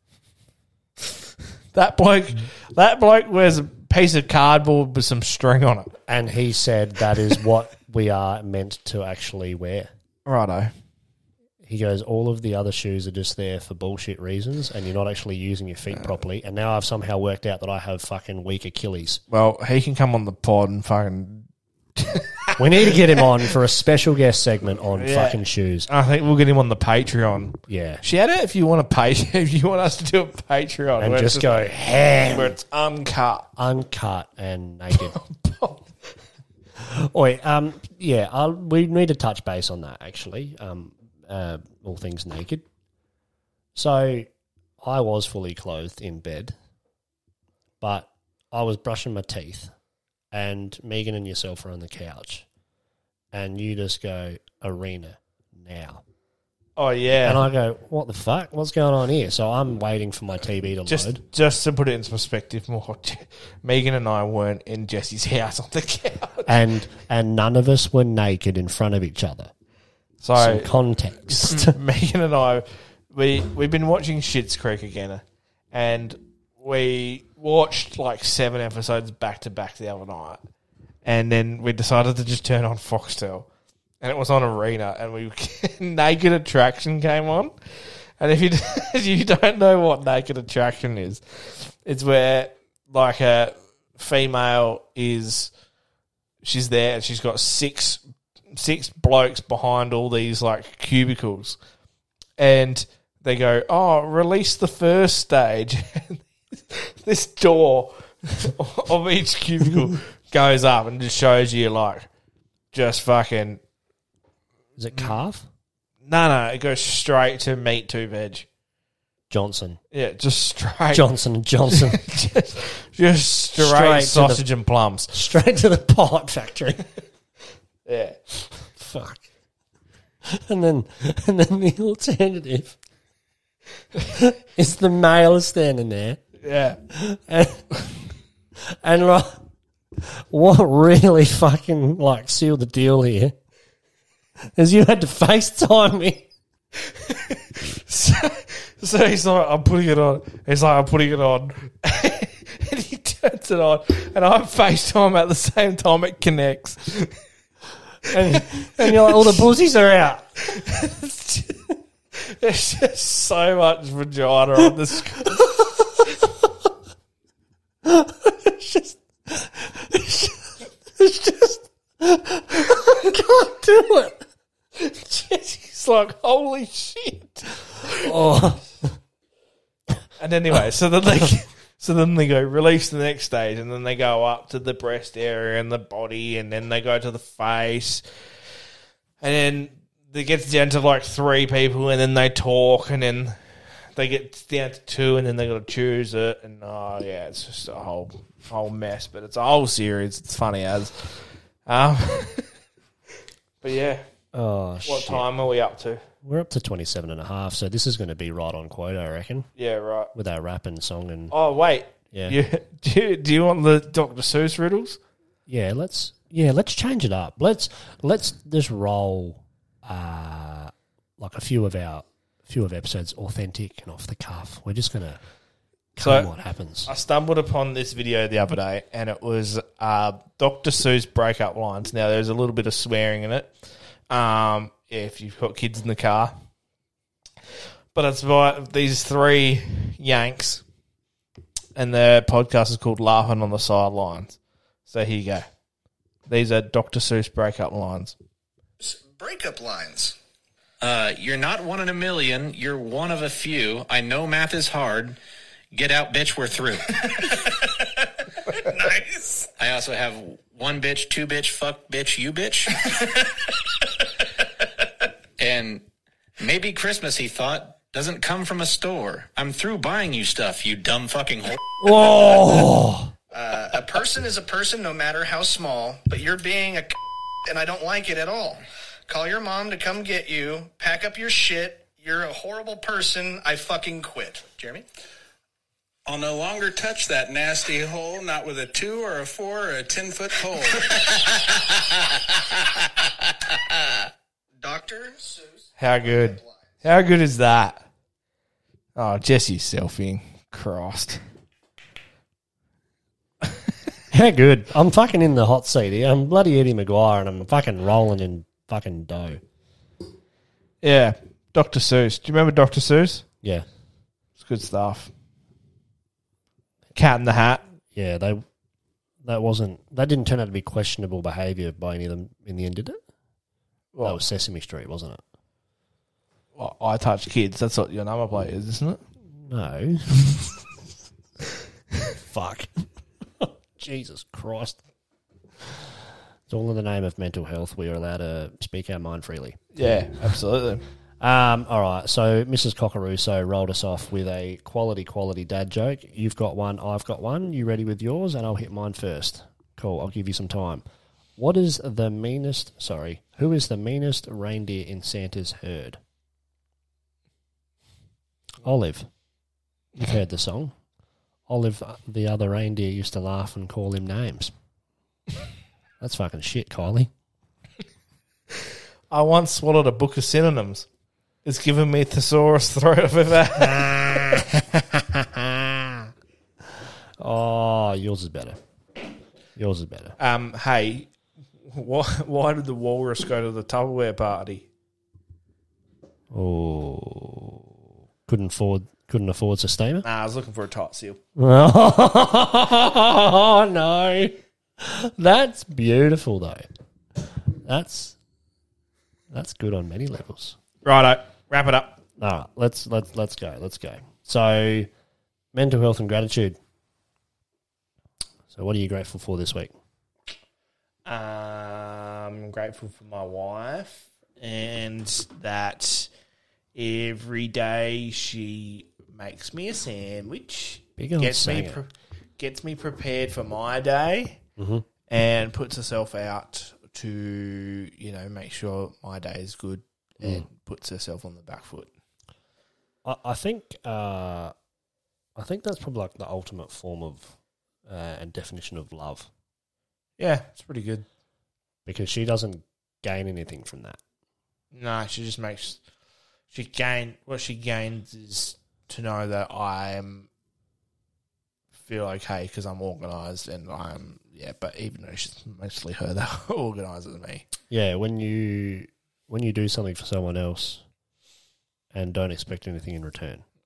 that bloke, that bloke wears a piece of cardboard with some string on it. And he said that is what we are meant to actually wear. Righto. He goes, all of the other shoes are just there for bullshit reasons, and you're not actually using your feet properly. And now I've somehow worked out that I have fucking weak Achilles. Well, he can come on the pod and fucking. We need to get him on for a special guest segment on fucking shoes. I think we'll get him on the Patreon. Yeah, Shout out if you want to pay if you want us to do a Patreon and where just it's go ham, where it's uncut. uncut and naked. Oi, um, yeah, I'll, we need to touch base on that actually. Um, uh, all things naked. So, I was fully clothed in bed, but I was brushing my teeth, and Megan and yourself are on the couch, and you just go arena now, Oh yeah. And I go, what the fuck? What's going on here? So I'm waiting for my TV to just load. just to put it into perspective more, Megan and I weren't in Jesse's house on the couch. And and none of us were naked in front of each other. Some So context. Megan and I, we we've been watching Shit's Creek again, and we watched like seven episodes back to back the other night, and then we decided to just turn on Foxtel, and it was on Arena, and we Naked Attraction came on, and if you if you don't know what Naked Attraction is, it's where like a female is she's there and she's got six six blokes behind all these like cubicles and they go oh release the first stage and this door of each cubicle goes up and just shows you like just fucking Is it calf? no no it goes straight to meat to veg Johnson. yeah just straight Johnson and Johnson. just, just straight, Straight to the- sausage and plums Straight to the part factory. yeah Fuck. And then and then the alternative is the male is standing there. yeah And, and like, what really fucking like sealed the deal here is you had to FaceTime me. So he's like, I'm putting it on. He's like, I'm putting it on. and he turns it on. And I FaceTime at the same time it connects. And, and you're like, all the pussies are out. There's just so much vagina on the screen. It's just, I can't do it. He's like, holy shit. Oh, And anyway, so then they, so then they go release the next stage, and then they go up to the breast area and the body, and then they go to the face, and then it gets down to like three people, and then they talk, and then they get down to two, and then they got to choose it, and oh yeah, it's just a whole whole mess, but it's a whole series. It's funny as, um, but yeah, oh what shit. time are we up to? We're up to 27 and a half, so this is going to be right on quota, I reckon, Yeah, right. with our rap and song and Oh wait, yeah. you, do you, do you want the Dr. Seuss riddles? Yeah, let's yeah, let's change it up. Let's let's just roll uh like a few of our few of episodes authentic and off the cuff. We're just gonna So- come what happens. I stumbled upon this video the other day, and it was uh, Dr. Seuss breakup lines. Now, there's a little bit of swearing in it um, if you've got kids in the car. But it's by these three Yanks, and their podcast is called Laughing on the Sidelines. So here you go. These are Dr. Seuss breakup lines. breakup lines. Uh, you're not one in a million. You're one of a few. I know math is hard. Get out, bitch. We're through. Nice. I also have one bitch, two bitch, fuck bitch, you bitch. and maybe Christmas, he thought, doesn't come from a store. I'm through buying you stuff, you dumb fucking whore. Oh A person is a person no matter how small, but you're being a c- and I don't like it at all. Call your mom to come get you, pack up your shit. You're a horrible person. I fucking quit. Jeremy? I'll no longer touch that nasty hole, not with a two or a four or a ten foot pole. Dr. Seuss. How good? How good is that? Oh, Jesse's selfieing. Christ. How good. I'm fucking in the hot seat here. I'm bloody Eddie McGuire and I'm fucking rolling in fucking dough. Yeah, Dr. Seuss. Do you remember Dr. Seuss? Yeah. It's good stuff. Cat in the Hat. Yeah, they that wasn't that didn't turn out to be questionable behaviour by any of them in the end, did it? That was Sesame Street, wasn't it? Well, I touch kids. That's what your number plate is, isn't it? No. Fuck. Jesus Christ. It's all in the name of mental health. We are allowed to speak our mind freely. Yeah, absolutely. Um, all right. So Mrs. Cockaruso rolled us off with a quality, quality dad joke. You've got one. I've got one. You ready with yours? And I'll hit mine first. Cool. I'll give you some time. What is the meanest? Sorry. Who is the meanest reindeer in Santa's herd? Olive. You've heard the song. Olive, uh, the other reindeer, used to laugh and call him names. That's fucking shit, Kylie. I once swallowed a book of synonyms. It's given me thesaurus throat I've ever had. oh, yours is better. Yours is better. Um, hey, why, why did the walrus go to the Tupperware party? Oh, couldn't afford couldn't afford sustainer. Nah, I was looking for a tight seal. Oh no, that's beautiful though. That's that's good on many levels. Righto, wrap it up. All right, let's let's let's go. Let's go. So, mental health and gratitude. So, what are you grateful for this week? Um, I'm grateful for my wife and that every day she makes me a sandwich, Big old gets me singer. pre- gets me prepared for my day, Mhm. and puts herself out to you know make sure my day is good Mm. and puts herself on the back foot. I, I think uh, I think that's probably like the ultimate form of uh, and definition of love Yeah, it's pretty good. because she doesn't gain anything from that. No, she just makes she gain what she gains is to know that I am feel okay because I'm organised and I'm yeah. But even though she's mostly her that organises me, Yeah, when you when you do something for someone else and don't expect anything in return.